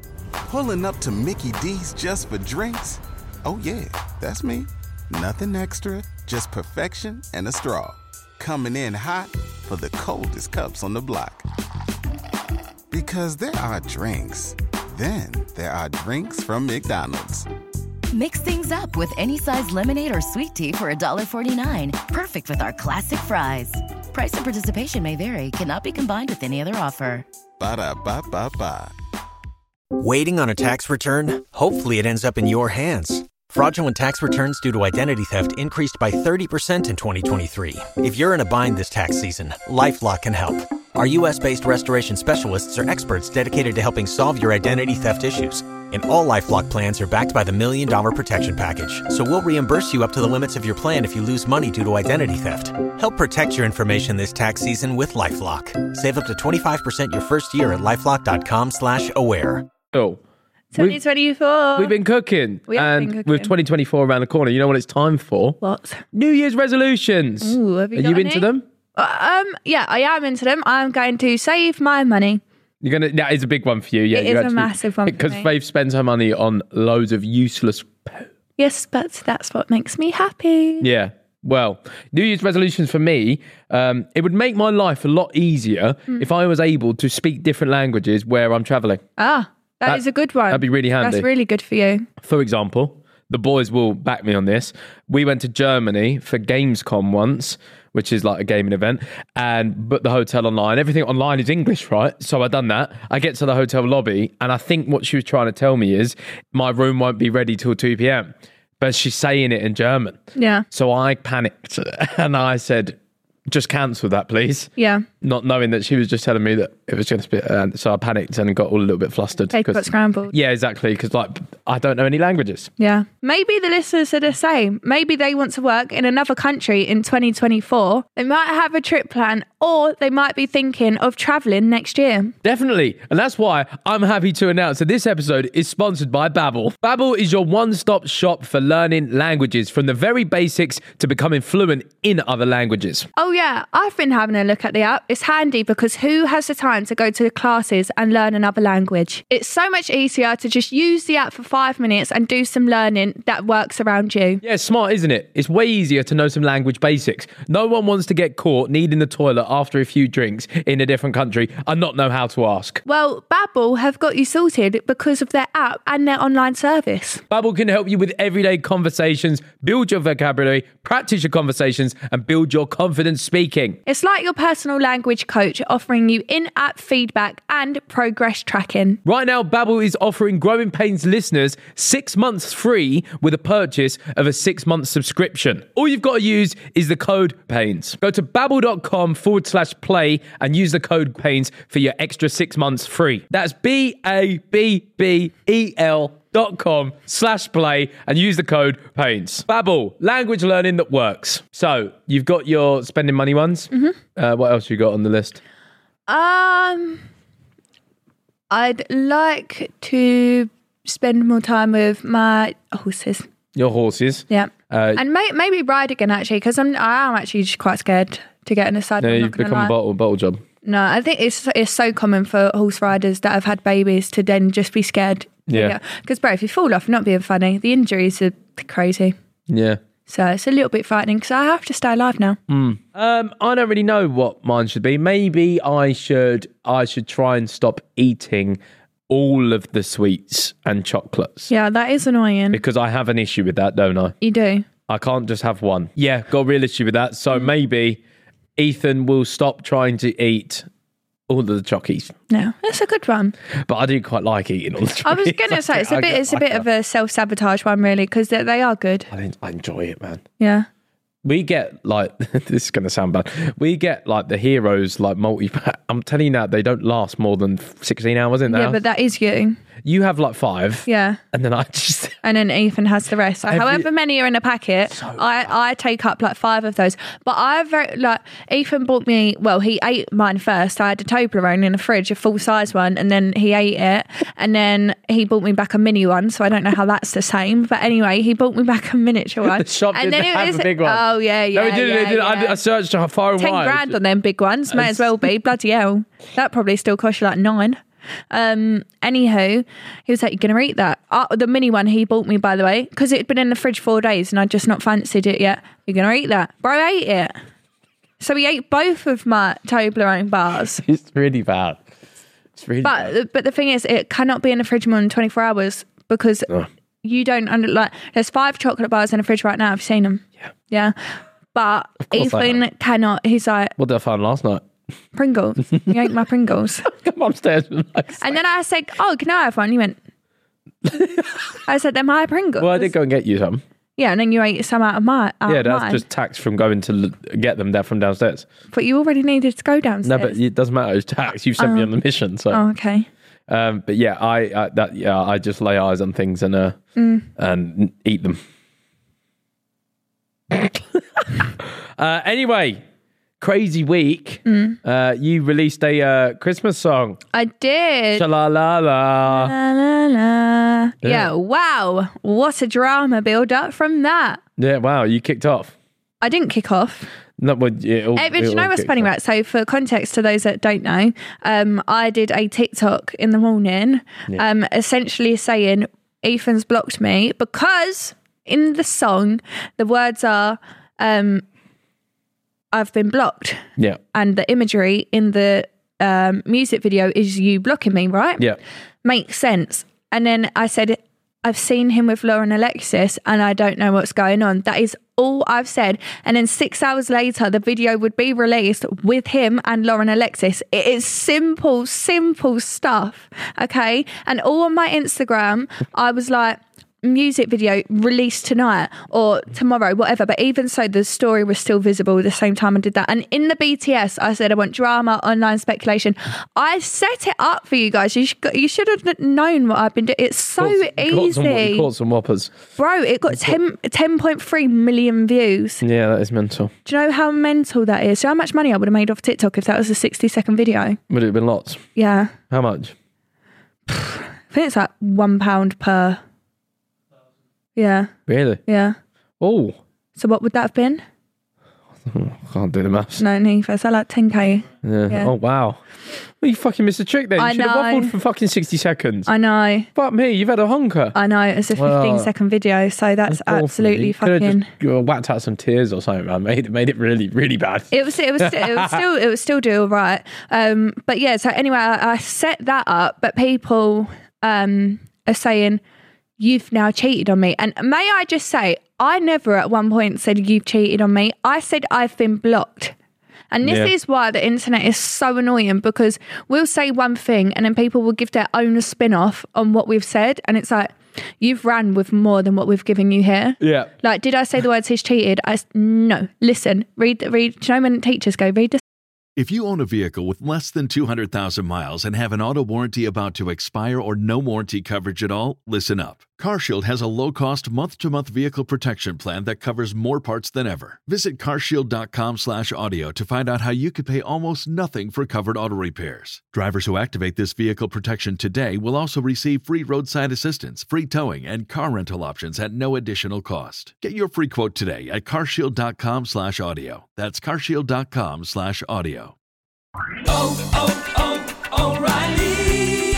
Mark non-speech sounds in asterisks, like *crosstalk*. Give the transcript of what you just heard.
Pulling up to Mickey D's just for drinks? Oh, yeah, that's me. Nothing extra, just perfection and a straw. Coming in hot for the coldest cups on the block. Because there are drinks, then there are drinks from McDonald's. Mix things up with any size lemonade or sweet tea for $1.49. Perfect with our classic fries. Price and participation may vary, cannot be combined with any other offer. Ba da ba ba ba. Waiting on a tax return? Hopefully, it ends up in your hands. Fraudulent tax returns due to identity theft increased by 30% in 2023. If you're in a bind this tax season, LifeLock can help. Our U.S. based restoration specialists are experts dedicated to helping solve your identity theft issues. And all LifeLock plans are backed by the Million Dollar Protection Package. So we'll reimburse you up to the limits of your plan if you lose money due to identity theft. Help protect your information this tax season with LifeLock. Save up to 25% your first year at LifeLock.com slash aware. We've, 2024. we've been cooking. We have and been with cooking. 2024 around the corner, you know what it's time for? What? New Year's resolutions. Ooh, have you Are got you into any? them? Um, yeah, I am into them. I'm going to save my money. You're gonna. That is a big one for you. Yeah, It you is a actually- massive one for because me. Faith spends her money on loads of useless. Yes, but that's what makes me happy. Yeah. Well, New Year's resolutions for me, um, it would make my life a lot easier Hmm. if I was able to speak different languages where I'm traveling. Ah, That- that is a good one. that'd be really handy. That's really good for you. For example, the boys will back me on this. We went to Germany for Gamescom once, which is like a gaming event, and booked the hotel online. Everything online is English, right? So I done that. I get to the hotel lobby, and I think what she was trying to tell me is my room won't be ready till 2 p.m. But she's saying it in German. Yeah. So I panicked *laughs* and I said, just cancel that, please. Yeah. Not knowing that she was just telling me that it was going to be. And so I panicked and got all a little bit flustered. Paper 'cause- got scrambled. yeah, exactly. Because like I don't know any languages. Yeah. Maybe the listeners are the same. Maybe they want to work in another country in 2024. They might have a trip plan or they might be thinking of traveling next year. Definitely. And that's why I'm happy to announce that this episode is sponsored by Babbel. Babbel is your one-stop shop for learning languages from the very basics to becoming fluent in other languages. Oh, yeah. I've been having a look at the app. It's handy because who has the time to go to classes and learn another language? It's so much easier to just use the app for five minutes and do some learning that works around you. Yeah, it's smart, isn't it? It's way easier to know some language basics. No one wants to get caught needing the toilet after a few drinks in a different country and not know how to ask. Well, Babbel have got you sorted because of their app and their online service. Babbel can help you with everyday conversations, build your vocabulary, practice your conversations, and build your confidence speaking. It's like your personal language coach offering you in app feedback and progress tracking. Right now, Babbel is offering Growing Pains listeners six months free with a purchase of a six-month subscription. All you've got to use is the code PAINS. Go to babbel.com forward slash play and use the code PAINS for your extra six months free. That's B-A-B-B-E-L E dot com slash play and use the code PAINS. Babbel, language learning that works. So, you've got your spending money ones. Mm-hmm. Uh, what else you got on the list? Um, I'd like to spend more time with my horses. Your horses. Yeah. Uh, and may- maybe ride again actually because I'm I am actually just quite scared to get in a saddle. No, I'm not you've gonna become lie. a bottle, bottle job. No, I think it's it's so common for horse riders that have had babies to then just be scared. Yeah. because bro, if you fall off, not being funny, the injuries are crazy. Yeah. So it's a little bit frightening because I have to stay alive now. Um, I don't really know what mine should be. Maybe I should I should try and stop eating all of the sweets and chocolates. Yeah, that is annoying. Because I have an issue with that, don't I? You do. I can't just have one. Yeah, got a real issue with that. So Mm. maybe Ethan will stop trying to eat all of the chockies. No, that's a good one. But I do quite like eating all the chockies. *laughs* I was gonna say it's a bit it's a bit of a self sabotage one really because they, they are good. I, I enjoy it, man. Yeah. we get like *laughs* this is going to sound bad. We get like the *laughs* heroes like multi. I'm telling you now, they don't last more than 16 hours in there. Yeah, but that is you. you have like five. Yeah. And then I *laughs* just and then Ethan has the rest. So Every- however many are in a packet, I, I take up like five of those. But I very like Ethan bought me. Well, he ate mine first. I had a Toblerone in the fridge, a full size one, and then he ate it. And then he bought me back a mini one. So I don't know how that's the same. But anyway, he bought me back *laughs* a miniature one. the shop and didn't then it have was a big one. Oh yeah, yeah. No, it didn't. yeah, it didn't. I, yeah. did- I searched far and Ten wide. grand on them big ones. May as well be. Bloody hell. That probably still cost you like nine. Um, anywho, he was like, You're gonna eat that. Uh, the mini one he bought me, by the way, because it had been in the fridge four days and I'd just not fancied it yet. You're gonna eat that. Bro ate it. So he ate both of my *laughs* Toblerone bars. It's really bad. It's really bad. But but the thing is, it cannot be in the fridge more than 24 hours because you don't under like. There's five chocolate bars in the fridge right now. I've seen them. Yeah. Yeah. But course I Ethan cannot. He's like, What did I find last night? *laughs* Pringles. You ate my Pringles. Come upstairs with like. And then I said, Oh, can I have one? You went, *laughs* I said, They're my Pringles. Well, I did go and get you some. Yeah, and then you ate some out of my. Out Yeah, of that's Oh, mine. just tax from going to l- get them there from downstairs. But you already needed to go No, downstairs. but it doesn't matter. It's tax. You've sent me on the mission. So, Oh, okay. um, but yeah, I, I that yeah, I just lay eyes on things and uh Mm. and eat *laughs* them. uh, anyway, crazy week. Mm. Uh, you released a uh, Christmas song. I did. Sha-la-la-la. La, la, la. Yeah. Yeah. wow. What a drama build up from that. Yeah, wow, you kicked off. I didn't kick off. Not what it all, Hey, it Rich, all and I was kicked Penny off. Rat. So, for context to those that don't know, um, I did a TikTok in the morning, um, essentially saying Ethan's blocked me because in the song the words are, um, "I've been blocked," Yeah, and the imagery in the um, music video is you blocking me, right? yeah. makes sense. And then I said, I've seen him with Lauren Alexis and I don't know what's going on. That is all I've said. And then six hours later, the video would be released with him and Lauren Alexis. It is simple, simple stuff. Okay. And all on my Instagram, I was like, music video released tonight or tomorrow, whatever. But even so, the story was still visible at the same time I did that. And in the BTS, I said I want drama, online speculation. I set it up for you guys. You should, you should have known what I've been doing. It's so Caught some- you Caught some, you easy, caught some whoppers. bro. It got 10, 10.3 million views. Yeah, that is mental. Do you know how mental that is? Do you know how much money I would have made off TikTok if that was a sixty second video? Would it have been lots? Yeah, How much? I think it's like one pound per. Yeah, Really? yeah. Oh, So what would that have been? can't do the maths. No, neither. Is that like ten k? Yeah. Yeah. Oh wow. Well, you fucking missed a trick then. You I should have know. waffled for fucking sixty seconds. I know. Fuck me, you've had a honker. I know. It's a 15 Well, second video, so that's Awful. absolutely You could have fucking. Just you know, whacked out some tears or something, man. Made it made it really really bad. *laughs* It was, it was, it was still, it was still do all right. Um, but yeah, so anyway, I, I set that up, but people um, are saying you've now cheated on me, and may I just say, I never at one point said you've cheated on me. I said I've been blocked. And this Yeah. is why the internet is so annoying because we'll say one thing and then people will give their own spin off on what we've said. And it's like, you've ran with more than what we've given you here. yeah. Like, did I say the words he's cheated? I s- no. Listen, read, read. Do you know when teachers go read the If you own a vehicle with less than 200,000 miles and have an auto warranty about to expire or no warranty coverage at all, listen up. CarShield has a low-cost month-to-month vehicle protection plan that covers more parts than ever. Visit carshield.com/audio to find out how you could pay almost nothing for covered auto repairs. Drivers who activate this vehicle protection today will also receive free roadside assistance, free towing, and car rental options at no additional cost. Get your free quote today at carshield.com/audio. That's carshield.com/audio.